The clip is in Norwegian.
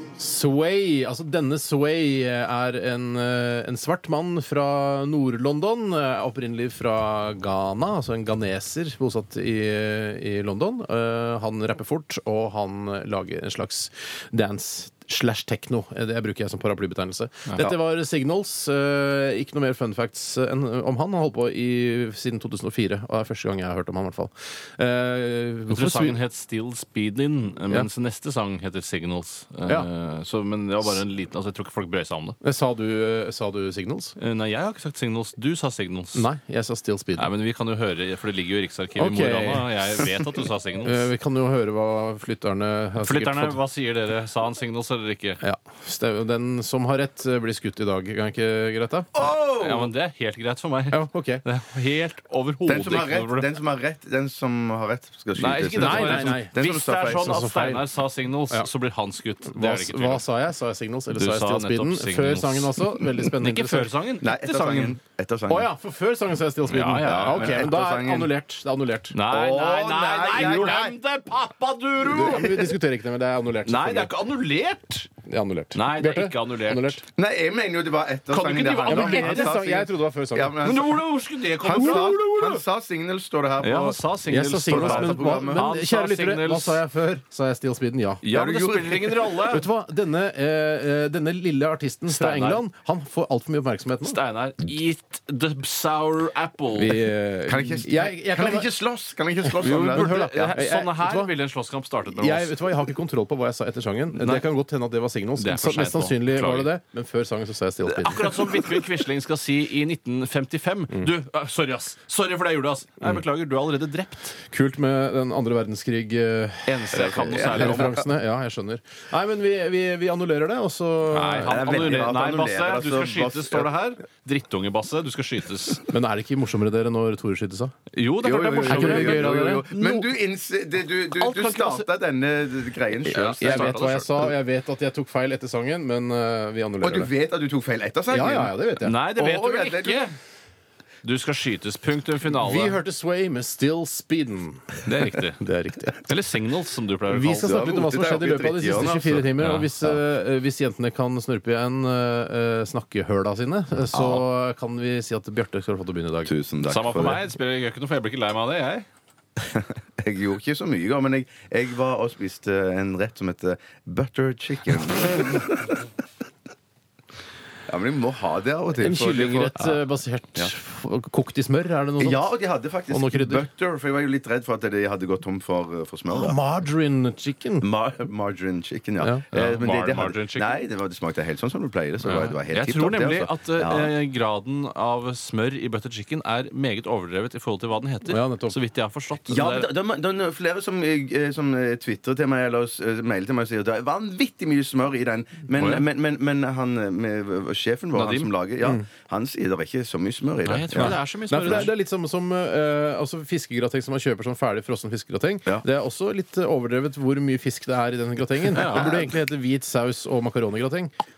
Sway, altså denne Sway er en, eh, en svart mann fra Nord-London. eh, Opprinnelig fra Ghana, altså en ghaneser bosatt i, i London. Eh, Han rapper fort, og han lager en slags dance. Slash tekno. Eh, Det bruker jeg som paraplybetegnelse. Dette var Signals. eh, Ikke noe mer fun facts eh, enn om han. Han har holdt på i, siden 2004, og det er første gang jeg har hørt om han, i hvert fall. Eh, Jeg hvorfor tror sangen swi- het Still Speedin, mens neste sang heter Signals. Eh, Ja. Så, men det var bare en liten altså, Jeg tror ikke folk brød seg om det. Eh, Sa du, sa du Signals? Eh, Nei, jeg har ikke sagt Signals. Du sa Signals. Nei, jeg sa Still Speed. Nei, men vi kan jo høre, for det ligger jo i Riksarkivet Ok. i Morana. Jeg vet at du sa Eh, Signals. Vi kan jo høre hva flytterne har sikkert Flytterne, fått. hva sier dere? Sa han Signals eller ikke? Ja. Stau- Den som har rett, eh, blir skutt i dag. Kan ikke Greta? Oh. Ja, men Det er helt greit for meg. Ja, ok. Det er helt Den overhodet som har ikke noe rett, problem. den som har rett, den som har rett skal skytes. Nei, ikke den som Nei, har nei, rett. nei. Den som Hvis sa det er feil. sånn Den at som feil. Steinar sa Signals, Ja. så blir han skutt. Det Hva, er det ikke tvil hva om. sa jeg? Sa jeg Signals, eller Du sa jeg sa Still Speeden? nettopp Før Signals. sangen også. Veldig spennende. Men ikke før interessant. sangen. Nei, Etter sangen. Etter sangen. Å ja, for før sangen sa jeg Still Speeden. Ja, ja, ja. ok, Men men da etter er det sangen- annullert. Det er annullert. Nei, nei, Å, nei, nei, nei, nei, glem det, Papaduro! Du- Vi diskuterer ikke det, men det er annullert. Nei, det er selvfølgelig. ikke annullert! Det er annullert. Nei, det er Bjarte? ikke annullert. Nei, jeg mener jo det var etter Kan du sangen ikke det handler Ja, drive om. men annullert? Han etter sa sang, jeg signal- trodde det var før Ja, sangen. men han- Men Ola, hvor skulle det han, komme sa, fra? han sa signal, står det her på. Ja, han sa Jeg singles. sa Signals, men, hva, programmet. men Han sa kjære lyttere, hva Signals. sa jeg før? Sa jeg Still Speeden? Ja. Ja, men det Ja, du spiller gjorde- ingen rolle. Vet du hva? Denne, eh, eh, denne lille artisten fra Steinar. England Han får altfor mye oppmerksomhet nå. Steinar, eat the sour apple. Vi, eh, Kan jeg ikke, jeg, jeg kan jeg kan- ikke slåss? Kan jeg ikke slåss Jo, om men hør da. det? Ja. jeg- Sånne vet du her hva? ville en slåsskamp startet mellom jeg, oss. vet du hva, jeg har ikke kontroll på hva jeg sa etter sangen. Det kan godt hende at det var Signals. Det er for Så, mest sent nå. sannsynlig var det Beklager. det, men før sangen så sa jeg Still Speeden. Akkurat som Vidkun Quisling skal si i 1955. Mm. Du, eh, sorry, ass. Sorry for det jeg gjorde, ass. Nei, beklager, du er allerede drept. Kult med den andre verdenskrig. eh, Eneste jeg kan noe særlig om. Referansene. Ja, jeg skjønner. Nei, men vi, vi, vi annullerer det, og Nei, så han, Det er veldig annuller- rart nei, han Basse, annullerer, du altså, skal Basse- skytes, står det her. Drittunge, Basse. Du skal skytes. Men er det ikke morsommere, dere, når Tore skytes av? Jo, det er klart det er jo, jo, morsommere. jo, jo, jo. Men du, inns- det- du, du, Alt du kan ikke være- starta denne greien sjøl. Jeg vet hva jeg startet det selv. sa, og jeg vet at jeg tok feil etter sangen, men eh, vi Og du annullerer det. vet at du tok feil etter sangen? Ja, ja, ja, det vet jeg. Nei, det vet Å, du vel det- ikke! Du skal skytes. Punktum finale. Vi hørte Sway med Still Speeden. Det er riktig. Det er riktig. Eller signals, som du pleier å Vi kalle skal det. snakke litt om hva som har skjedd i altså. løpet av de siste 24 timer. Ja, Og hvis, eh, hvis jentene kan snurpe igjen eh, snakkehøla sine, eh, så kan vi si at Bjarte skal få lov til å begynne i dag. Tusen takk for Samme for det. meg. Det spiller gjør ikke noe, for jeg blir ikke lei meg av det, jeg. Jeg gjorde ikke så mye, i går, men jeg, jeg var og spiste en rett som heter butter chicken. ja, men jeg må ha det av og til. En for- kyllingrett eh, basert f- kokt i smør, er det noe sånt? Ja, og de hadde faktisk Og noe krydder. butter, for jeg var jo litt redd for at de hadde gått tom for, for smør. Ah, da. Margarine chicken. Mar margarine chicken, ja. Ja. Eh, men Mar- det, det, hadde, margarine chicken. nei, det, var, det smakte helt sånn som du pleier det. Så det var, det var helt Jeg tipp tror topp, det, nemlig at altså. Ja. eh, graden av smør i butter chicken er meget overdrevet i forhold til hva den heter. Ja, nettopp. så vidt jeg har forstått. Ja, Det men det, er- det, det er flere som, eh, som eh, twitterer til meg eller eh, mailer til meg og sier at det er vanvittig mye smør i den. Men, Å, ja. men, men, men han, eh, med, sjefen vår, Nadim? han som lager, ja, han sier det er ikke så mye smør i det. Nei, jeg tror ikke det ja. er så mye Nei, for smør. det, er, i det det. er litt samme som eh, altså fiskegrateng som man kjøper som ferdig frossen fiskegrateng. Ja. Det er også litt eh, overdrevet hvor mye fisk det er i den gratengen. Det burde egentlig hete hvit saus og makaronigrateng.